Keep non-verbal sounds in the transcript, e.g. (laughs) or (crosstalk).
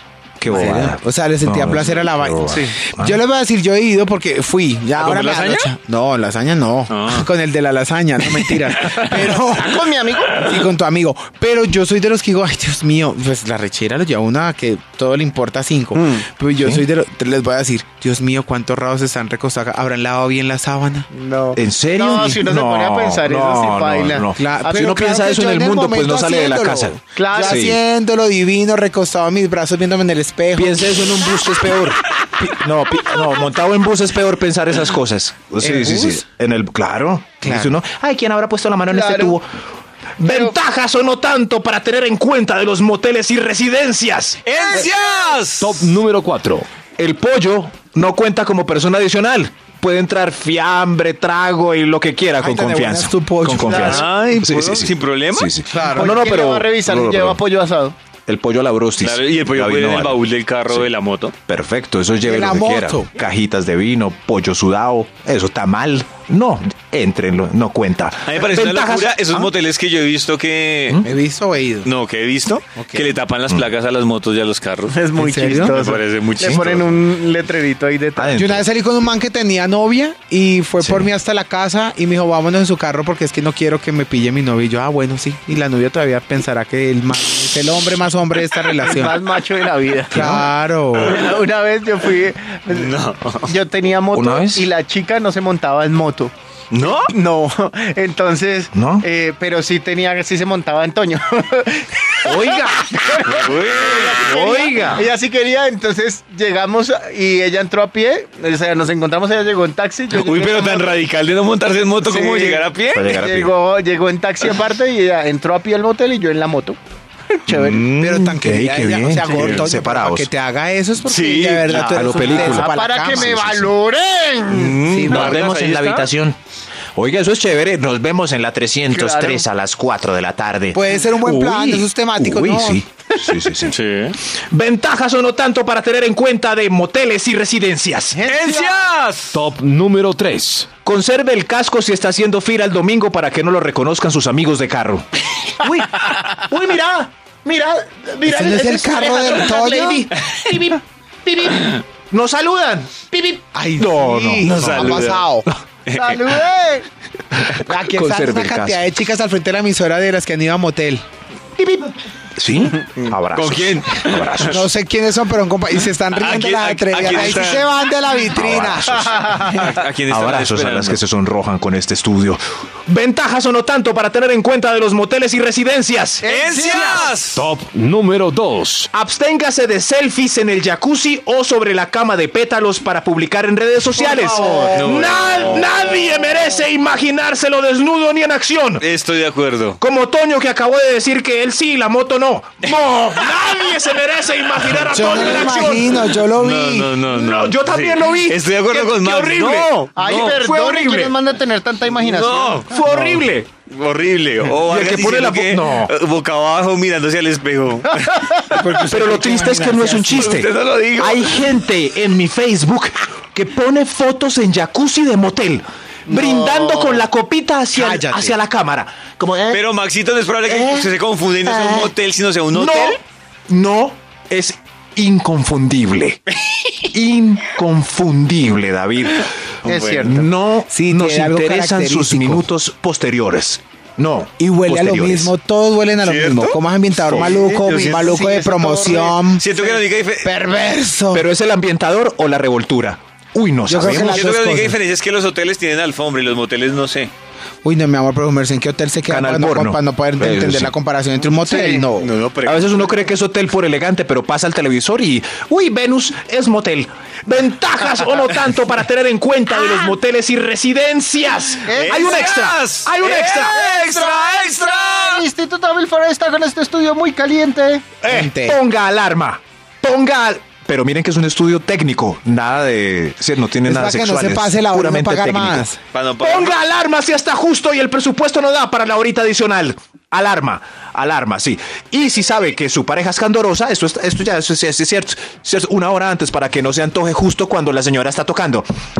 Qué bobada. O sea, le sentía No, placer a la qué vaina. bobada. Sí. Ah. Yo les voy a decir, yo he ido porque fui. Ya ¿A ahora comer me lasaña? arrocha. No, lasaña no. Ah. (laughs) Con el de la lasaña, no mentiras. Pero Ah, ¿Con mi amigo? y con tu amigo. Pero yo soy de los que digo, ay Dios mío, pues la rechera lo lleva una que todo le importa cinco. Pero yo soy de los, les voy a decir, Dios mío, cuántos raros están recostados. acá. ¿Habrán lavado bien la sábana? No. ¿En serio? No, si uno se pone a pensar, eso sí baila. Cla- Ah, si pero claro uno piensa que eso en yo el mundo, pues momento no sale de la casa. haciéndolo. Claro. Yo Sí. haciéndolo divino, recostado a mis brazos, viéndome en el espejo. Piensa eso en un bus que es peor. Pi- No, pi- no, montado en bus es peor pensar esas cosas. Pues Sí, ¿En sí, sí. bus? En el, claro. Claro. Dice uno, ay, ¿quién habrá puesto la mano en este Claro. tubo? Ventajas o no tanto para tener en cuenta de los moteles y residencias. ¡Encias! Top número 4. El pollo no cuenta como persona adicional. Puede entrar fiambre, trago y lo que quiera con tan de buenas confianza. tu pollo. Con confianza. Ay, pollo, ¿sin problema? Sí, sí. Claro. No, no, ¿Quién la pero va a revisar? no, no, Lleva pero pollo asado. el pollo a la brostis. Claro, y el pollo David puede ir en el Novaro. baúl del carro Sí. de la moto. Perfecto, eso lleve De lo la que moto. quiera. Cajitas de vino, pollo sudado, eso está mal. No, entrenlo, no cuenta. A mí me parece una Ventajas- locura esos Ah, moteles que yo he visto que... ¿Mm? ¿He visto o he ido? No, que he visto que le tapan las placas a las motos y a los carros. Es muy ¿En serio? chistoso. Me parece muy Le ponen chistoso. un letrerito ahí detrás. adentro. Yo una vez salí con un man que tenía novia y fue Sí. por mí hasta la casa y me dijo, vámonos en su carro porque es que no quiero que me pille mi novia. Y yo, ah, bueno, sí. Y la novia todavía pensará que el man es el hombre más hombre de esta El más (laughs) relación. macho de la vida. claro. (laughs) Una vez yo fui. Yo tenía ¿Una moto vez? y la chica no se montaba en moto. ¿No? No, (laughs) entonces. ¿No? eh, pero sí tenía, sí se montaba en Toño. (laughs) Oiga, oiga. Ella sí quería, entonces llegamos y ella entró a pie. O sea, nos encontramos, ella llegó en taxi. yo Uy, llegué pero en tan moto. radical de no montarse en moto como Sí. llegar a pie. Para llegar a pie. Llegó, llegó en taxi aparte y ella entró a pie al motel y yo en la moto. (laughs) Chévere. Mm. Pero tan querida Mm, qué ella, bien, o sea, qué gordo, bien, para separados. que te haga eso es porque Sí, ella, de verdad tú claro, eres un película. teso Ah, para, para la que cama. me Sí, sí, sí. valoren. Mm. Sí, Nos no, vemos ahí en la está. habitación. Oiga, eso es chévere. Nos vemos en la 303 a las 4 de la tarde. Puede ser un buen plan, eso es temático, Uy, ¿no? sí. Sí, sí, sí. Sí. Ventajas o no tanto para tener en cuenta de moteles y residencias. ¡Encias! Top número 3. Conserve el casco si está haciendo fila el domingo para que no lo reconozcan sus amigos de carro. Uy, uy, mira, Mira, mira. ¿Ese no es ese el carro del Alejandro Toño? Lady. Pipip, pipip, ¡No saludan! pipip. Ay, no, no no, ha saluda. pasado. ¡Salude! Aquí está Conserve una el cantidad caso. de chicas al frente de la emisora de las que han ido a motel. ¿Sí? (laughs) Abrazos. ¿Con quién? Abrazos. No sé quiénes son, pero un compa- y se están riendo Aquí- de las aquí- atrevidas. aquí Ahí sí están. se van de la vitrina. ¿A quién estarán Abrazos a esperando? las que se sonrojan con este estudio. Ventajas o no tanto para tener en cuenta de los moteles y residencias. ¡Encias! Top número 2. Absténgase de selfies en el jacuzzi o sobre la cama de pétalos para publicar en redes sociales. Na- Nadie merece imaginárselo desnudo ni en acción. Estoy de acuerdo. Como Toño que acabó de decir que él sí, la moto no. No, nadie se merece imaginar a Yo Toño no en lo acción. imagino, yo lo vi. No, no, no, no. No, yo también Sí. lo vi. Estoy de acuerdo Qué- con qué Max. horrible. No, Ay, no, per- perdón, horrible. ¿quién les manda a tener tanta imaginación? no. Fue horrible. Horrible. O Y el Vargas que pone la diciendo bo- que, eh, boca abajo mirándose al (laughs) espejo. Pero lo triste es que no es un chiste. Usted no lo diga. Hay gente en mi Facebook que pone fotos en jacuzzi de motel, brindando con la copita hacia, el- Cállate. hacia la cámara. Como, eh, Pero Maxito, no es probable que usted se confunde y no sea un motel, sino sea un no, hotel. no, es (laughs) inconfundible. inconfundible, David. Es cierto. No Sí, nos tiene algo interesan sus característico. minutos posteriores. No. Y huele a lo posteriores. mismo, todos huelen a lo ¿Cierto? mismo. Comas ambientador Sí, maluco, yo siento- maluco sí, de eso todo promoción. Siento que la única diferencia. Perverso. Pero es el ambientador o la revoltura. Uy, no Yo creo que sabemos. las Siento que dos la única cosas. diferencia es que los hoteles tienen alfombra y los moteles no sé. Uy, no, mi amor, pero Merce, ¿en qué hotel se queda Canal para no, porno. para no poder Pero entender sí. la comparación entre un motel? Sí. No. A veces uno cree que es hotel por elegante, pero pasa al televisor y, uy, Venus es motel. Ventajas o no tanto para tener en cuenta de Ah. los moteles y residencias. ¿Eh? Hay un extra. ¡Extras! Hay un ¡Eh! extra. ¡Extra, extra! El Instituto Milford está con este estudio muy caliente. Gente. Eh. Ponga alarma. Ponga. al- Pero miren que es un estudio técnico, nada de, sí, no tiene Es nada para que sexual. no se es pase la hora de puramente pagar técnico. más. Para no pagar. Ponga alarma si está justo y el presupuesto no da para la horita adicional. Alarma, alarma, sí. Y si sabe que su pareja es candorosa, esto, es- esto ya es, es- es cierto, cierto, una hora antes para que no se antoje justo cuando la señora está tocando.